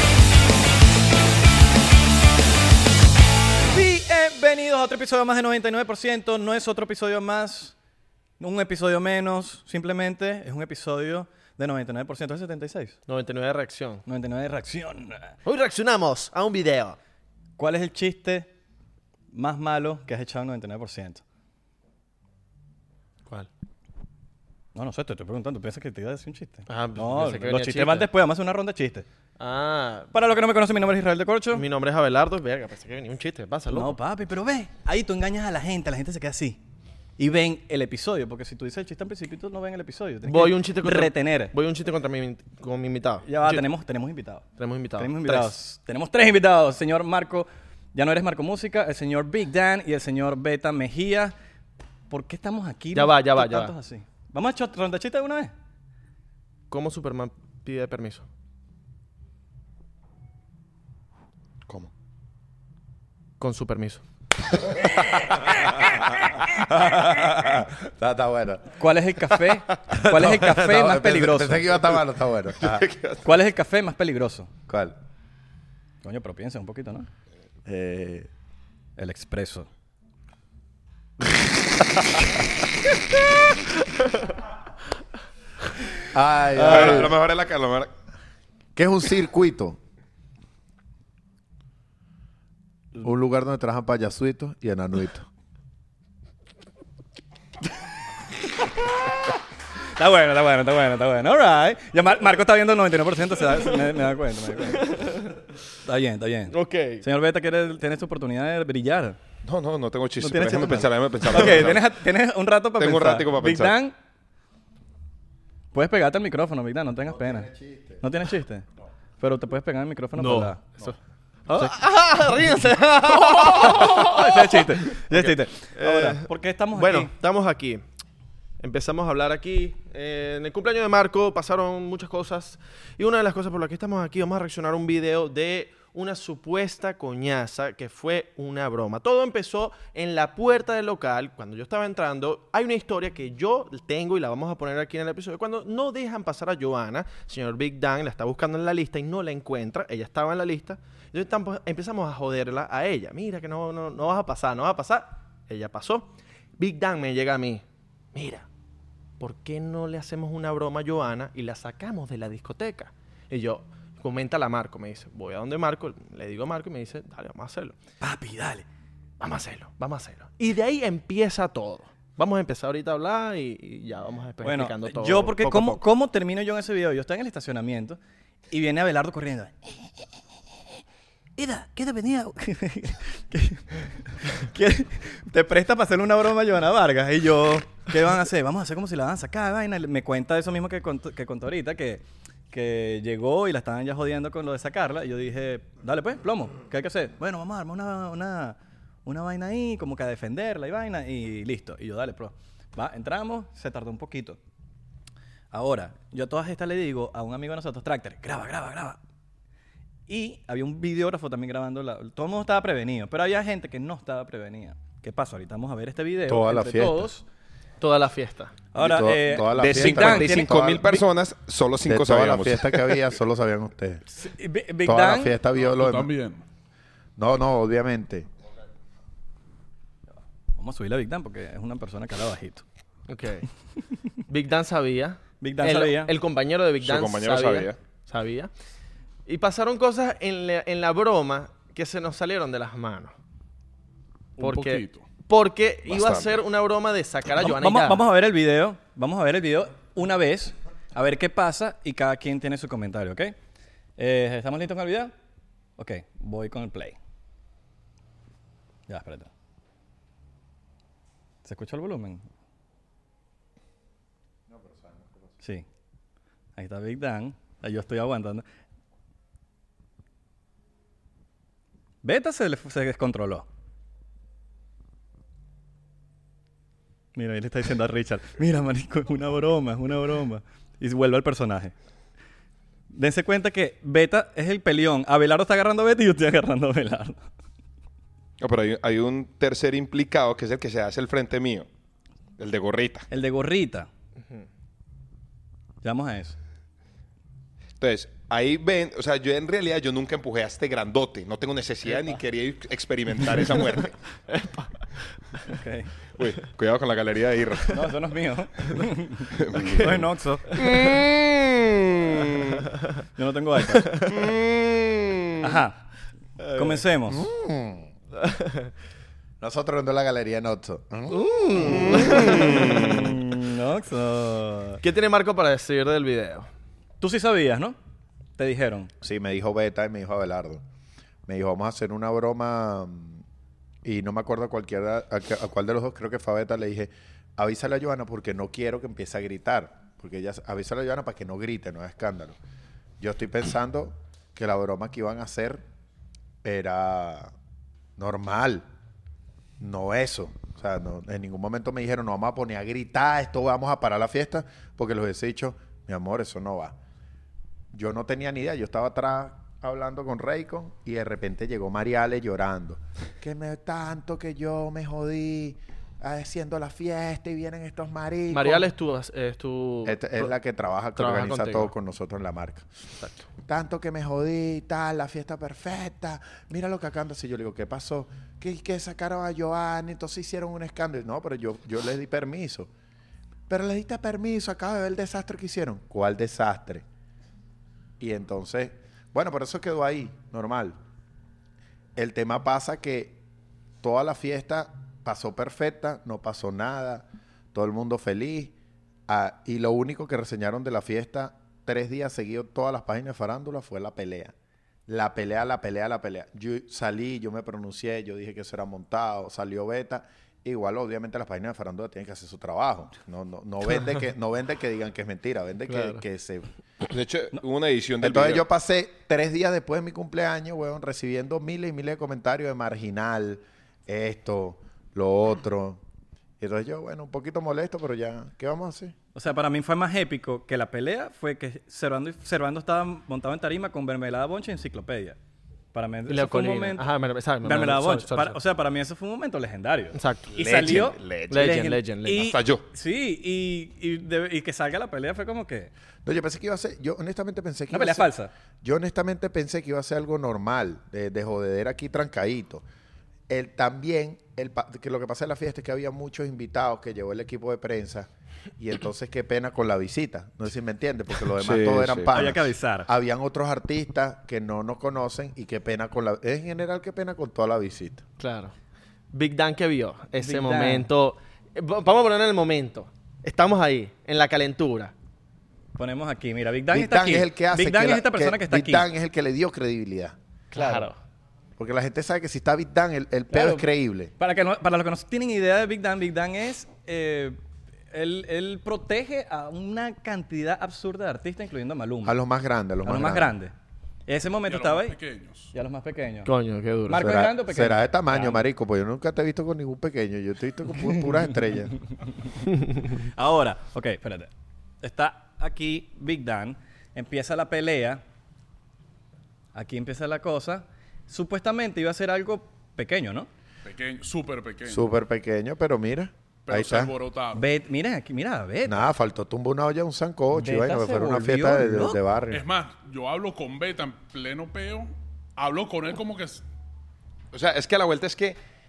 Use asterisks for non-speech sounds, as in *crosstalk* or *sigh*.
Bienvenidos a otro episodio más de 99%. No es otro episodio más, un episodio menos. Simplemente es un episodio de 99% de 76. 99 de reacción. 99 de reacción. Hoy reaccionamos a un video. ¿Cuál es el chiste más malo que has echado en 99%? ¿Cuál? No, no sé, te estoy preguntando. ¿Piensas que te iba a decir un chiste? Ah, pues, no, pensé que venía los chistes chiste. van después. Vamos a hacer una ronda de chistes. Ah, Para los que no me conocen, mi nombre es Israel de Corcho. mi nombre es Abelardo. Verga, pensé que venía un chiste. Pásalo. No, papi, pero ve. Ahí tú engañas a la gente. La gente se queda así. Y ven el episodio. Porque si tú dices el chiste al principio, tú no ven el episodio. Tienes voy que un chiste contra. Retener. Voy un chiste contra mi, con mi invitado. Ya va, Chiste. tenemos, tenemos invitados. Tenemos invitado. Tenemos Tres. invitados. Tenemos tres invitados. Señor Marco, ya no eres Marco Música, el señor Big Dan y el señor Beta Mejía. ¿Por qué estamos aquí? Ya va, ya los va, ya va. tantos así? ¿Vamos a echar ronda de chistes de una vez? ¿Cómo Superman pide permiso? ¿Cómo? Con su permiso. está, está bueno. ¿Cuál es el *laughs* café? ¿Cuál es el café Está- más pensé- peligroso? Pensé que iba a estar malo, está *laughs* bueno. Ajá. ¿Cuál es el café más peligroso? ¿Cuál? Coño, pero piensa un poquito, ¿no? Eh, El expreso. ay, Ah, ay. lo mejor es la cara. Lo mejor... ¿Qué es un circuito? Un lugar donde trabajan payasuitos y enanuitos. Está bueno, está bueno, está bueno, está bueno. All right. Ya Mar- Marco está viendo el 99%, se da- se- me, me da cuenta, me da cuenta. Está bien, está bien. Ok. Señor Beta, ¿quiere- tienes tu oportunidad de brillar. No, no, no tengo chiste. No tienes déjame chiste, pensar, déjame pensar. Ok, déjame pensar. tienes, tienes un rato para Tengo un pensar. ratico para Big pensar. Dan, puedes pegarte al micrófono, Big Dan, no tengas pena. ¿No tienes chiste? Pero te puedes pegar al micrófono por la... *laughs* Eso- ¡Ríense! Ese es chiste, ese es chiste. Ahora, Eh, ¿por qué estamos Bueno, aquí? estamos aquí. Empezamos a hablar aquí. Eh, en el cumpleaños de Marco pasaron muchas cosas. Y una de las cosas por las que estamos aquí, vamos a reaccionar a un video de una supuesta coñaza que fue una broma. Todo empezó en la puerta del local, cuando yo estaba entrando. Hay una historia que yo tengo y la vamos a poner aquí en el episodio. Cuando no dejan pasar a Joana, señor Big Dan la está buscando en la lista y no la encuentra. Ella estaba en la lista. Entonces tampo- empezamos a joderla a ella. Mira que no, no, no vas a pasar, no vas a pasar. Ella pasó. Big Dan me llega a mí. Mira, ¿por qué no le hacemos una broma a Joana y la sacamos de la discoteca? Y yo, coméntala a Marco, me dice. Voy a donde Marco, le digo a Marco y me dice, dale, vamos a hacerlo. Papi, dale. Vamos a hacerlo, vamos a hacerlo. Y de ahí empieza todo. Vamos a empezar ahorita a hablar y, y ya vamos a estar Bueno, Pues, eh, explicando todo. yo porque poco a ¿cómo, poco. ¿cómo termino yo en ese video? Yo estaba en el estacionamiento y viene Abelardo corriendo. Ida, ¿qué te venía? *laughs* ¿Qué- qué- te presta para hacerle una broma a Joana Vargas y yo, ¿qué van a hacer? Vamos a hacer como si la van a sacar, vaina. Me cuenta eso mismo que contó, que contó ahorita, que, que llegó y la estaban ya jodiendo con lo de sacarla. Y yo dije, dale pues, plomo, ¿qué hay que hacer? Bueno, vamos a armar una, una, una vaina ahí, como que a defenderla y vaina, y listo. Y yo, dale, pro. Va, entramos, se tardó un poquito. Ahora, yo a todas estas le digo a un amigo de nosotros, Tractor, graba, graba, graba. Y había un videógrafo también grabando. la- todo el mundo estaba prevenido, pero había gente que no estaba prevenida. ¿Qué pasa? Ahorita vamos a ver este video. Toda la entre fiesta. todos. Toda la fiesta. Ahora, Y to- eh, toda la De fiesta. 55 mil Toda- personas, solo De 5 toda la sabíamos. fiesta que había, solo sabían ustedes. *laughs* sí, Bi- Big toda Dan, la fiesta vio lo Tú demás. también. No, no, obviamente. vamos a subirle a Big Dan porque es una persona que habla bajito. Ok. Big Dan sabía. Big Dan el, sabía. El compañero de Big Su Dan compañero sabía. Sabía. Y pasaron cosas en la, en la broma que se nos salieron de las manos. Un Porque, poquito. porque iba a Bastante. ser una broma de sacar a Vamos, Joana. vamos- Hidalgo. vamos a ver el video. Vamos a ver el video una vez. A ver qué pasa y cada quien tiene su comentario, ¿ok? Eh, ¿Estamos listos con el video? Ok, voy con el play. Ya, espérate. ¿Se escucha el volumen? No, pero Sí. Ahí está Big Dan. Ahí Yo estoy aguantando. Beta se, le- se descontroló. Mira, él le está diciendo a Richard, mira, manico, es una broma, es una broma. Y vuelve al personaje. Dense cuenta que Beta es el peleón. Abelardo está agarrando a Beta y yo estoy agarrando a Abelardo. No, pero hay, hay un tercer implicado que es el que se hace el frente mío. El de gorrita. El de gorrita. Llamamos a eso. Entonces, ahí ven, o sea, yo en realidad yo nunca empujé a este grandote. No tengo necesidad ni quería ex- experimentar esa muerte. Ok. Uy, cuidado con la galería de Irra. No, eso no es mío. No es Noxo. Yo no tengo iPad. Ajá. Comencemos. Nosotros en la galería Noxo. Mm, Noxo. ¿Qué tiene Marco para decir del video? Tú sí sabías, ¿no? Te dijeron. Sí, me dijo Beta y me dijo Abelardo. Me dijo, vamos a hacer una broma. mm, Y no me acuerdo a, cualquiera, a, ca- a cuál de los dos, creo que fue a Beta, le dije, avísale a Joana porque no quiero que empiece a gritar. Porque ella, avísale a Joana para que no grite, no haga escándalo. Yo estoy pensando que la broma que iban a hacer era normal, no eso. O sea, no- en ningún momento me dijeron, no vamos a poner a gritar, esto vamos a parar la fiesta, porque les hubiese dicho, mi amor, eso no va. Yo no tenía ni idea, yo estaba atrás hablando con Raycon y de repente llegó Mariale llorando. Que me tanto que yo me jodí ah, haciendo la fiesta y vienen estos maricos. Marial es tu... Es, tu Esta es, la que trabaja, que Trabaja organiza contigo. todo con nosotros en la marca. Exacto. Tanto que me jodí, tal, la fiesta perfecta. Mira lo que acá anda. Así yo le digo, ¿qué pasó? Que, que sacaron a Joan, entonces hicieron un escándalo. No, pero yo, yo les di permiso. Pero les diste permiso, acabo de ver el desastre que hicieron. ¿Cuál desastre? Y entonces, bueno, por eso quedó ahí, normal. El tema pasa que toda la fiesta pasó perfecta, no pasó nada, todo el mundo feliz. Ah, y lo único que reseñaron de la fiesta tres días seguidos, todas las páginas de farándula, fue la pelea. La pelea, la pelea, la pelea. Yo salí, yo me pronuncié, yo dije que eso era montado, salió beta. Igual, obviamente, las páginas de farándula tienen que hacer su trabajo. No, no, no, vende, que, no vende que digan que es mentira, vende que- Claro. que se De hecho, hubo una edición del entonces video. yo pasé tres días después de mi cumpleaños, weón, recibiendo miles y miles de comentarios de marginal, esto, lo otro. Y entonces yo, bueno, un poquito molesto, pero ya, ¿qué vamos a hacer? O sea, para mí fue más épico que la pelea fue que Cervando, Cervando estaba montado en tarima con Mermelada Boncha y Enciclopedia. Para mí eso fue un Leocolina. momento... Ajá, merme- sabe, mermelada Mermelada sorry, Boncha. sorry, Para- sorry. O sea, para mí eso fue un momento legendario. Exacto. Y Legend, salió... legend. Legend, legend, legend. Y- Hasta yo. Sí, y, y de- y que salga la pelea fue como que... No, yo pensé que iba a ser, yo honestamente pensé que Una iba a pelea ser- falsa. Yo honestamente pensé que iba a ser algo normal, de, de jodedera aquí trancadito. El, también, el, pa- que lo que pasa en la fiesta es que había muchos invitados que llevó el equipo de prensa y entonces qué pena con la visita. No sé si me entiendes, porque los demás Sí, todos eran sí. panas. Había que avisar. Habían otros artistas que no nos conocen y qué pena con la... En general, qué pena con toda la visita. Claro. Big Dan que vio ese Big Dan. momento. Eh, va- Vamos a poner en el momento. Estamos ahí, en la calentura. Ponemos aquí, mira, Big Dan Big está Dan aquí. es el que hace Big Dan que la- es esta persona que, está Big aquí. Dan es el que le dio credibilidad. Claro. Porque la gente sabe que si está Big Dan, el, el pedo Claro. es creíble. Para, que no- para los que no tienen idea de Big Dan, Big Dan es... eh, él, él protege a una cantidad absurda de artistas, incluyendo a Maluma. A los más grandes, a los, a los más grandes. En ese momento estaba ahí. Y a los más pequeños. Coño, qué duro. Marco es grande o pequeño. será de tamaño, marico, pues yo nunca te he visto con ningún pequeño. Yo te he visto con pu- puras estrellas. Ahora, ok, espérate. Está aquí Big Dan. Empieza la pelea. Aquí empieza la cosa. Supuestamente iba a ser algo pequeño, ¿no? Pequeño, súper pequeño. Súper pequeño, pero mira. pero ahí se está. alborotaron. Bet, mira, aquí, mira, Bet. Nada, faltó tumba una olla, un sancocho. Y Beta vaina, que se fuera una volvió fiesta de, de- loco. de barrio. Es más, yo hablo con Beta en pleno peo. Hablo con él como que. s- O sea, es que la vuelta es que